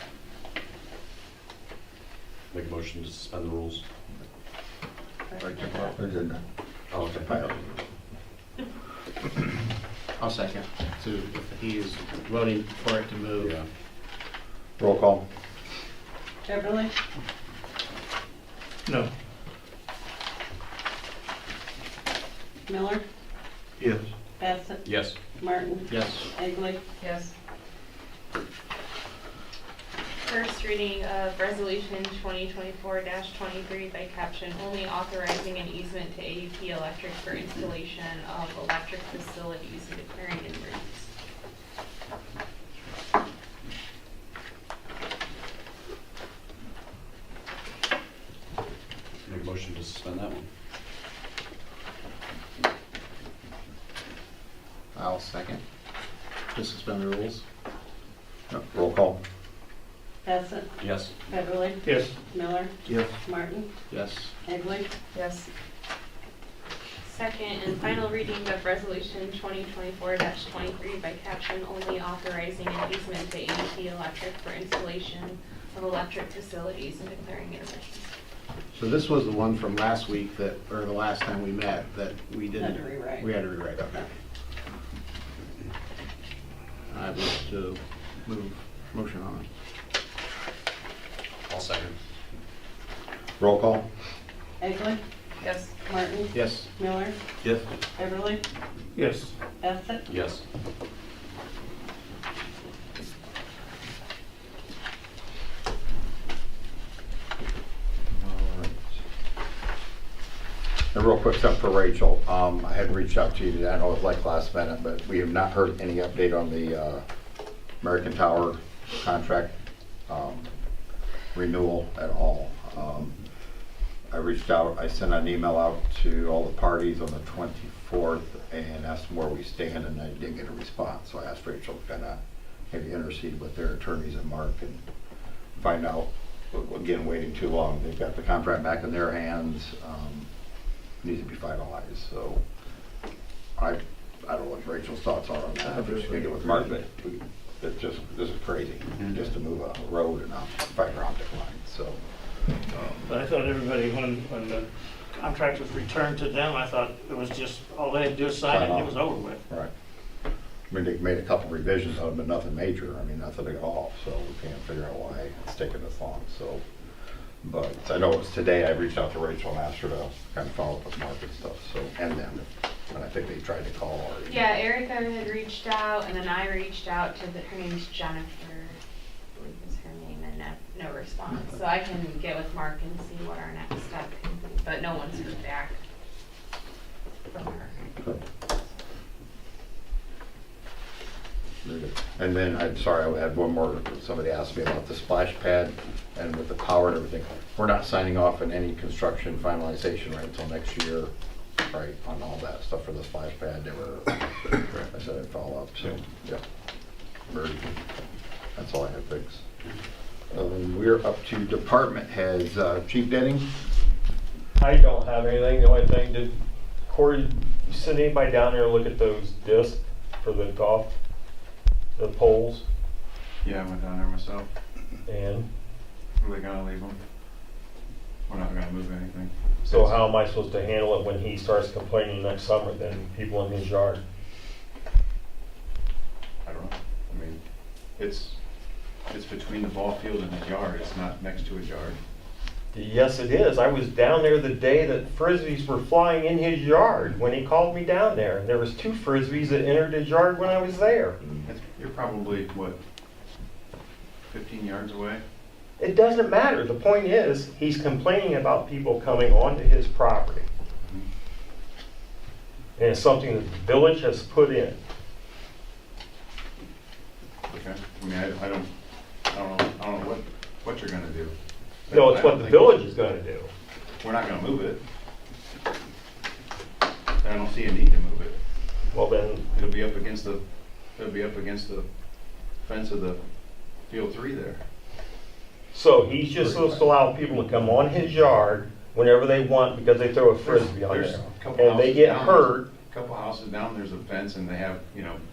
motion to suspend the rules? agenda. Oh, okay. I'll second. So if he is voting for it to move. Yeah. Roll call. Beverly? No. Miller? Yes. Bassett? Yes. Martin? Yes. Egley? Yes. First reading of resolution twenty twenty-four twenty-three by caption only authorizing an easement to AEP Electric for installation of electric facilities and declaring an emergency. Make a motion to suspend that one? I'll second. To suspend the rules. No, Roll call. Bassett? Yes. Beverly? Yes. Miller? Yes. Martin? Yes. Egley? Yes. Second and final reading of resolution twenty twenty-four twenty-three by caption only authorizing an easement to AEP Electric for installation of electric facilities and declaring an emergency. So this was the one from last week that, or the last time we met, that we didn't. Had to rewrite. We had to rewrite, okay. I wish to move, motion on. I'll second. Roll call. Egley? Yes. Martin? Yes. Miller? Yes. Beverly? Yes. Bassett? Yes. And real quick, stuff for Rachel, um, I had reached out to you, today. I know it was like last minute, but we have not heard any update on the, uh, American Tower contract, um, renewal at all. Um, I reached out, I sent an email out to all the parties on the twenty-fourth and asked them where we stand, and I didn't get a response, so I asked Rachel to kinda maybe intercede with their attorneys and Mark and find out, again, waiting too long, they've got the contract back in their hands, um, needs to be finalized, so I, I don't know what Rachel's thoughts are on that, if she's gonna get with Mark, but we- it's just, this is crazy, just to move a road and a fiber optic line, so. But I thought everybody, when, when the contract was returned to them, I thought it was just, all they had to do is sign it, and it was over with. Right. I mean, they made a couple revisions on it, but nothing major, I mean, nothing at all, so we can't figure out why it's taking this long, so. But I know it was today, I reached out to Rachel and asked her to kind of follow up with Mark and stuff, so, and them, and I think they tried to call already. Yeah, Erica had reached out, and then I reached out to the, her name's Jennifer, I believe is her name, and no, no response. So I can get with Mark and see what our next step can be, but no one's heard back from her. Very good. And then, I'm sorry, I had one more, somebody asked me about the splash pad and with the power and everything. We're not signing off on any construction finalization right until next year, right, on all that stuff for the splash pad, they were, I said I'd follow up, so, yeah. Very good. That's all I have, thanks. Um, We're up to department heads, Uh, Chief Denning? I don't have anything, the only thing, did Corey, you send anybody down there to look at those discs for the golf, the poles, Yeah, I went down there myself. and Are they gonna leave them? We're not gonna move anything. so how am I supposed to handle it when he starts complaining next summer, then people in his yard? I don't know. I mean, it's, it's between the ball field and the yard. It's not next to a yard. Yes, it is, I was down there the day that frisbees were flying in his yard, when he called me down there, and there was two frisbees that entered his yard when I was there. It's, you're probably, what, fifteen yards away? It doesn't matter, the point is, he's complaining about people coming onto his property. Mm-hmm. And it's something that the village has put in. Okay? I mean, I, I don't, I don't know, I don't know what, what you're gonna do. No, it's I what don't the think- village is gonna do. We're not gonna move it. I don't see a need to move it. Well, then, It'll be up against the, it'll be up against the fence of the field three there. so he's just supposed to allow people to come on his yard whenever they want because they throw a frisbee on There's there. a couple And they houses get down. hurt. Couple houses down, there's a fence and they have, you know,